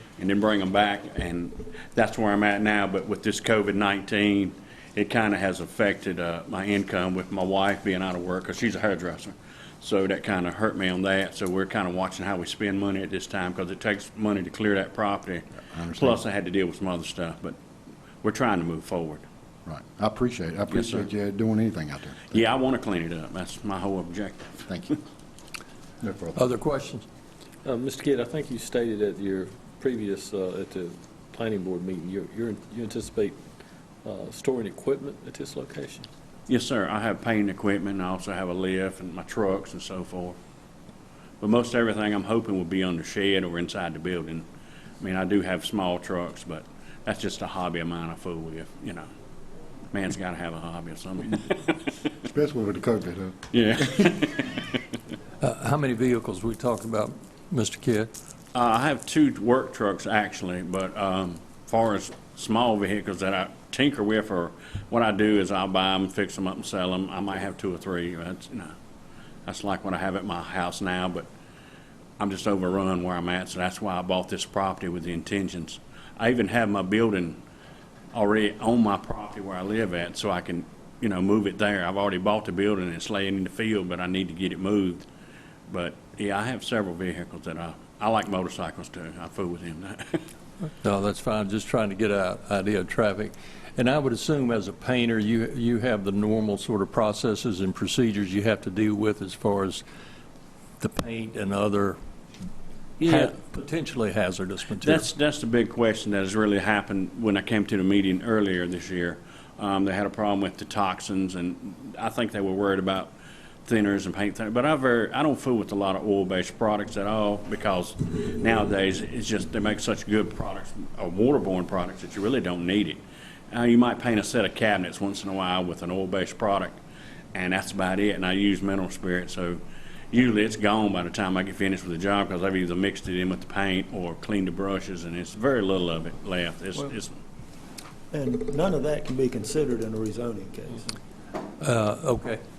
and then bring them back, and that's where I'm at now. But with this COVID-19, it kind of has affected uh, my income with my wife being out of work because she's a hairdresser. So that kind of hurt me on that. So we're kind of watching how we spend money at this time because it takes money to clear that property. Plus, I had to deal with some other stuff, but we're trying to move forward. Right. I appreciate it. I sir. appreciate you doing anything out there. Yeah, I want to clean it up. That's my whole objective. Thank you. No further. Other questions? Uh, Mr. Kidd, I think you stated at your previous, uh, at the planning board meeting, you're- you're- you anticipate uh, storing equipment at this location? Yes, sir. I have painting equipment. I also have a lift and my trucks and so forth. But most everything I'm hoping will be on the shed or inside the building. I mean, I do have small trucks, but that's just a hobby of mine I fool with, you know. Man's got to have a hobby or something. Uh, Especially with the COVID, huh? Yeah. Uh, How many vehicles we talking about, Mr. Kidd? Uh, I have two work trucks actually, but um, far as small vehicles that I tinker with, or what I do is I'll buy them, fix them up, and sell them. I might have two or three. That's you know, that's like what I have at my house now. But I'm just overrun where I'm at, so that's why I bought this property with the intentions. I even have my building already on my property where I live at, so I can you know move it there. I've already bought the building; it's laying in the field, but I need to get it moved. But, yeah, I have several vehicles that I, I like motorcycles too. I fool with them. No, that's fine, just trying to get an idea of traffic. And I would assume as a painter, you, you have the normal sort of processes and procedures you have to deal with as far as the paint and other ha- potentially hazardous materials. That's, that's the big question that has really happened when I came to the meeting earlier this year. Um, they had a problem with the toxins and I think they were worried about thinners and paint thinners. But I very, I don't fool with a lot of oil-based products at all because nowadays it's just, they make such good products, or waterborne products that you really don't need it. Uh, you might paint a set of cabinets once in a while with an oil-based product and that's about it. And I use mineral spirit, so usually it's gone by the time I get finished with the job because I've either mixed it in with the paint or cleaned the brushes, and it's very little of it left. It's, it's And none of that can be considered in a rezoning case. Uh, Okay.